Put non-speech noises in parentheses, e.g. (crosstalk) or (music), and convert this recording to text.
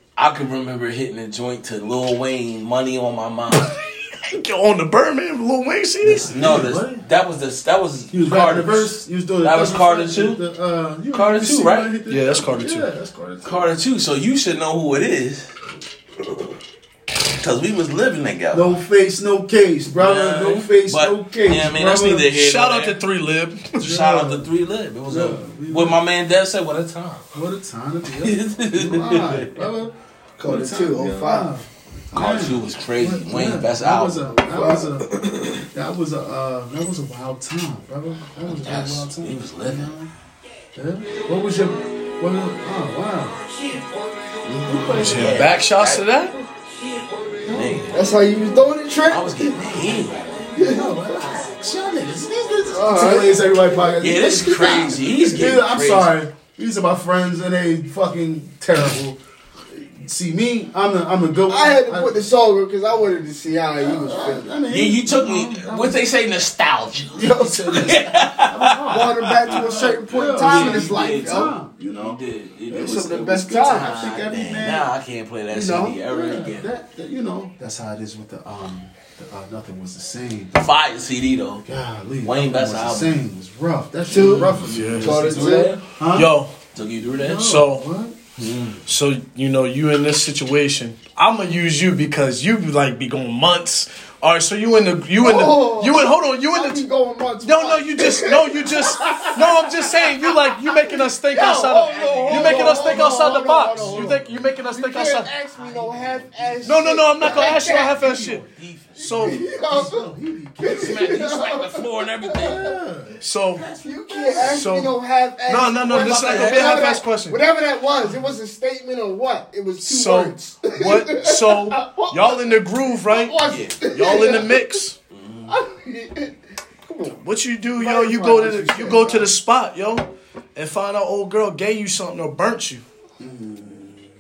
I can remember hitting a joint to Lil Wayne, "Money on (laughs) My Mind." Yo, on the Birdman, Lil Wayne CD. No, the, What? that was the that was He was Carter Carter's. the verse. He was doing That was the- Carter the- two? the, uh, you- Carter you two, see right? when I hit the- Yeah, that's Carter two. Yeah, that's Carter two. Carter too. So you should know who it is, because we was living together. No face, no case, brother. No face, But, no case. yeah, I mean, that's brother. neither here- Shout out to Three Lib. Shout out to Three Lib. It was a, Yeah. what my man Dev said. What (laughs) a time. What a time to be (laughs) alive, brother. What Call a it time two to be oh five. alive. Carter Two was crazy. Yeah, Wayne's best that Was album. a, that was a that was a uh, that was a wild time, brother. That was a very Yes, wild time. he was living. Yeah. What was your what? was- Oh wow. Yeah, back shots to that. Nigga, That's how you was doing it, Trent. I was getting paid. No, relax. Y'all niggas, these niggas. All Two right. Ways Everybody podcast. Yeah, this is crazy. He's Dude, getting I'm crazy. sorry. These are my friends, and they fucking terrible. See me, I'm the I'm the good. one. I had to put the song on because I wanted to see how you was feeling. I mean, Yeah, you took me. What they say, nostalgia. (laughs) Yo, so this- Brought her back to a certain point in time in his life, yo. time, you You know. did. It, It's was, some of the it best was good times. I think time. every Damn, man- now I can't play that You CD know, ever yeah, again. that, that- you know, that's how it is with the um, the, uh, nothing was the same. Fire CD though. Golly, nothing was Wayne Best the album. same. It was rough. That shit Two. was rough. as Yeah. shit. Called it Took you through two. that? Huh? Yo, Took you through that? So- what? so you know you in this situation. I'm gonna use you because you like be going months. All right, so you in the you in the you in hold on you in Oh. I be the. going months. No, no, you just no, you just no. I'm just saying, you like you making us think outside. hold on, hold Of, you on, making us think hold on, outside the hold on, hold box. on, hold You on. think you making us think You can't outside. ask me no half-ass No, no, no. I'm not gonna shit. ask you half that shit. So, Yo, he be kidding. He smacked the floor and everything. so You can't ask So- me no half-ass No, no, no, this ain't gonna be a Whatever half-ass that- question. Whatever that was, it was a statement or what? It was two so words. what? So y'all in the groove, right? Was it? Y'all in the mix. Come on. What you do, yo? You go to the, you go to the spot, yo, and find out old girl gave you something or burnt you.